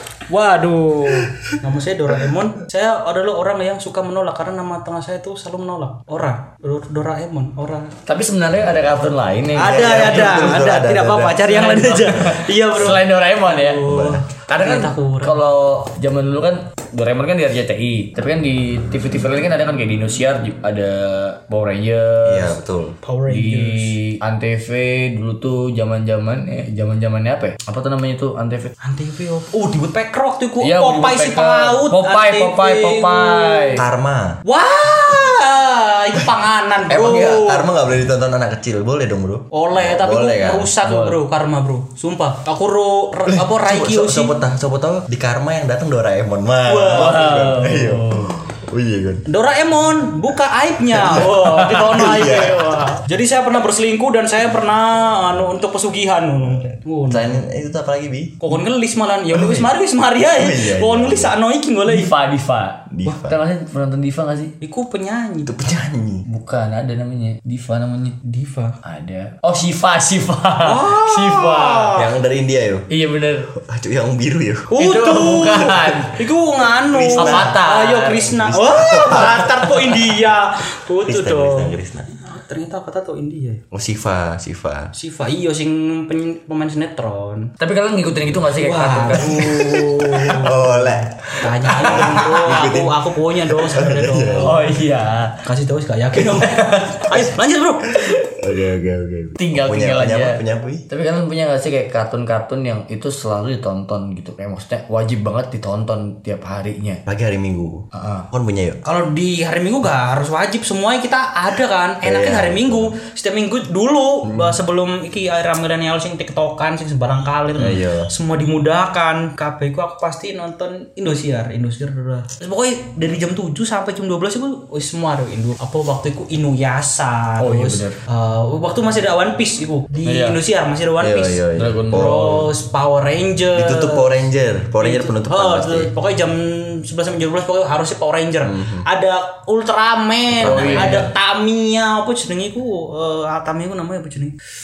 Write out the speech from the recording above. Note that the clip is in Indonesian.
Waduh, nama saya Doraemon. Saya adalah orang yang suka menolak karena nama tengah saya itu selalu menolak. Orang, Dor- Doraemon, orang. Tapi sebenarnya ada kartun lain yang Ada, iya, ada, betul, betul, ada. ada, Tidak ada, apa-apa, ada. cari yang lain aja. Iya bro. selain Doraemon ya. Karena kan Ternyata kurang. kalau zaman dulu kan Doraemon kan di RCTI, tapi kan di TV-TV lain kan ada kan kayak di Indosiar ju- ada Power Rangers. Iya betul. Power Di Rangers. Antv dulu tuh zaman-zaman eh zaman-zamannya apa ya? Apa tuh namanya tuh Antv? Antv op- Oh, di Woodpecker waktu itu. Iya, Popeye Woody si Woodpecker. pelaut. Popeye, Antv. Popeye, Popeye. Karma. Wah, itu panganan bro. Emang ya Karma nggak boleh ditonton anak kecil, boleh dong bro. Oleh, tapi Boleh, itu kan? merusak bro, karma bro. Sumpah, aku ro, re- apa Raiki so, Raikyo sih. so, tahu, sopo tahu di Karma yang datang Doraemon mah. Iya. Oh iya kan. Doraemon buka aibnya. Wah, kita ono aibnya. Wah. Jadi saya pernah berselingkuh dan saya pernah anu untuk pesugihan. Wah, Selain itu tuh apalagi bi? Kok kon ngelis malahan ya wis mari wis mari ae. iya, Kok kon ngelis sakno iki golek. Diva, Diva. Diva. Wah, Kita masih pernah nonton Diva gak sih? Iku penyanyi Itu penyanyi. Bukan, ada namanya Diva namanya. diva. Ada. Oh, Shiva, Shiva. Shiva. Yang dari India yo. Iya bener. Aduh yang biru yo. Itu bukan. Iku nganu. Krishna. Avatar. Ayo Krishna. Wah, Avatar kok India. Kutu Kristen, Kristen, dong. Ah, Kristen. Ternyata Avatar tuh India. ya. Oh Siva, Siva. Siva iyo sing pen- pemain sinetron. Eh, Tapi kalian ngikutin gitu gak sih kayak Wah, kartun-kartun? Oleh. tanya bro, aku aku punya dong sebenarnya dong. Oh iya. kasih tahu sih gak yakin dong ayo lanjut bro Oke oke oke. Tinggal punya, tinggal punya aja. apa? Punya apa? Wi? Tapi kalian punya gak sih kayak kartun-kartun yang itu selalu ditonton gitu? Kayak maksudnya wajib banget ditonton tiap harinya. Pagi hari Minggu. Heeh. Kon punya yuk. kalau di hari minggu gak harus wajib semuanya kita ada kan enaknya Iya. hari minggu setiap minggu dulu Hmm. bah, sebelum iki era milenial sing tiktokan sing sembarang kali Iya. semua dimudahkan kabeh ku aku pasti nonton Indosiar Indosiar udah Terus pokoknya dari jam 7 sampai jam 12 itu wih, semua ada Indo apa waktu itu Inuyasha Oh, iya, terus bener. eh, waktu masih ada One Piece itu di Iya. Indosiar masih ada One Iya Piece iya iya. Dragon Ball. terus Power Ranger Ditutup Power Ranger. Power Ranger penutupan Oh, pasti. Mhm. tuh, pokoknya jam 11 sampai jam 12 pokoknya harusnya Power Ranger. Ada Ultraman, iya. ada Tamiya, apa jenenge iku? Eh Tamiya iku namanya apa jenenge?